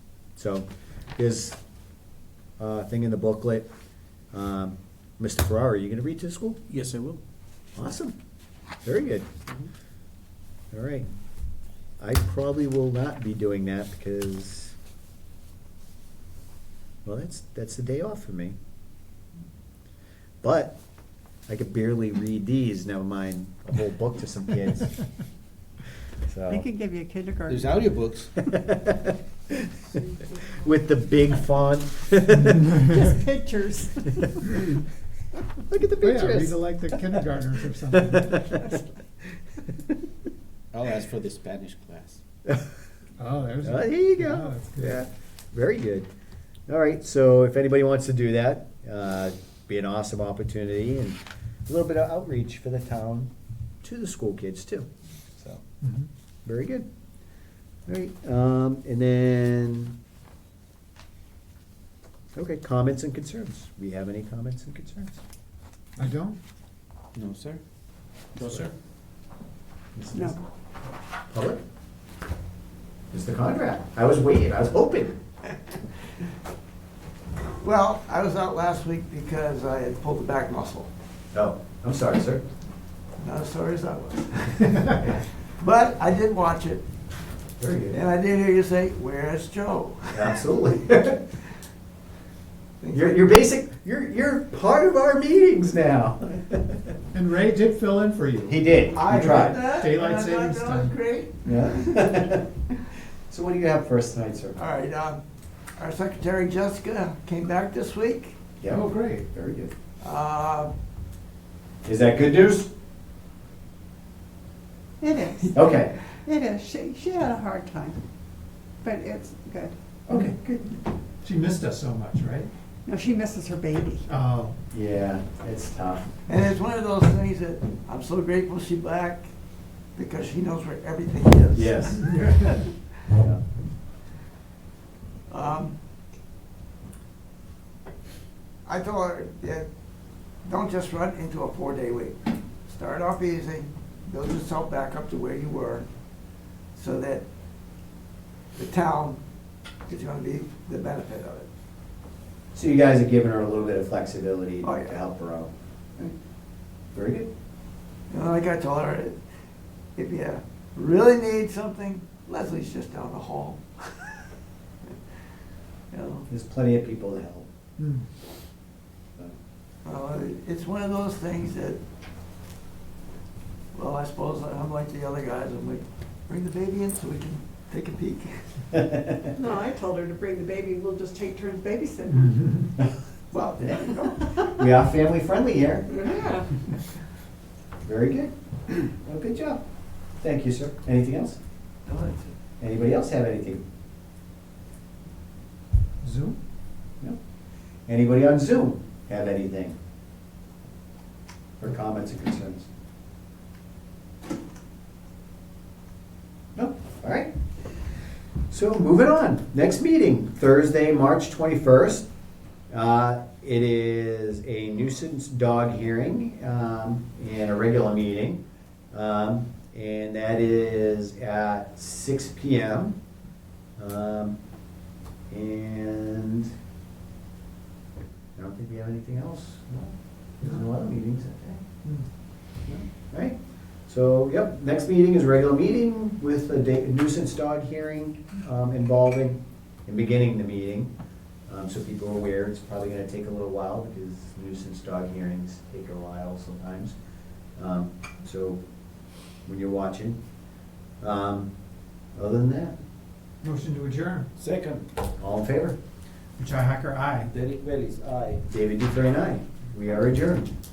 So there's a thing in the booklet. Um, Mr. Ferrari, you gonna read to the school? Yes, I will. Awesome. Very good. All right. I probably will not be doing that because, well, that's, that's the day off for me. But I could barely read these, never mind a whole book to some kids, so. They could give you a kindergarten. There's audiobooks. With the big font. Just pictures. Look at the Oh, yeah, pictures. read it like the kindergartners or something. I'll ask for the Spanish class. Oh, there's. Oh, a- there you yeah, go. that's good. Yeah, very good. All right, so if anybody wants to do that, uh, be an awesome opportunity and a little bit of outreach for the town to the school kids too. So, Mhm. very good. All right, um, and then, okay, comments and concerns. We have any comments and concerns? I don't? No, sir. No, sir. No. Public? Mr. Conrad, I was waiting, I was hoping. Well, I was out last week because I had pulled the back muscle. Oh, I'm sorry, sir. Not as sorry as I was. But I did watch it, Very good. and I did hear you say, "Where's Joe?" Absolutely. You're, you're basic, you're, you're part of our meetings now. And Ray did fill in for you. He did, he I heard tried. that, and Daylight I thought savings that was time. great. Yeah. So what do you have for us tonight, sir? All right, um, our secretary Jessica came back this week. Oh, great. Very good. Uh, Is that good news? It is, Oh. Okay, it is. She, she had a hard time, but it's good. okay, good. She missed us so much, right? No, she misses her baby. Oh, Yeah, it's tough. And it's one of those things that I'm so grateful she's back because she knows where everything is. Yes. Yeah. Um, I told her, yeah, don't just run into a four-day week. Start off easy, build yourself back up to where you were, so that the town is gonna be the benefit of it. So you guys have given her a little bit of flexibility Oh, yeah. to help her out. Very good. You know, like I told her, if you really need something, Leslie's just down the hall. You know, There's plenty of people to help. hmm. so. Uh, It's one of those things that, well, I suppose I'm like the other guys, I'm like, bring the baby in so we can take a peek. No, I told her to bring the baby, we'll just take turns babysitting. Mhm. Well, there you go. We are family friendly here. Yeah. Very good. Well, good job. Thank you, sir. Anything else? No, that's it. Anybody else have anything? Zoom? No? Anybody on Zoom have anything? Or comments or concerns? No? All right. So moving on. Next meeting, Thursday, March twenty-first. Uh, It is a nuisance dog hearing um, and a regular meeting. Um, And that is at six P M. Um, And I don't think we have anything else. No. There's no other meetings that day. Hmm. No. Right? So, yep, next meeting is regular meeting with a da- nuisance dog hearing um, involving and beginning the meeting. Um, So people are aware, it's probably gonna take a little while because nuisance dog hearings take a while sometimes. Um, So, when you're watching. Um, Other than that, Motion to adjourn. Second, all in favor? Richi Hacker, aye. Derek Bellis, aye. David Dufresne, aye. We are adjourned.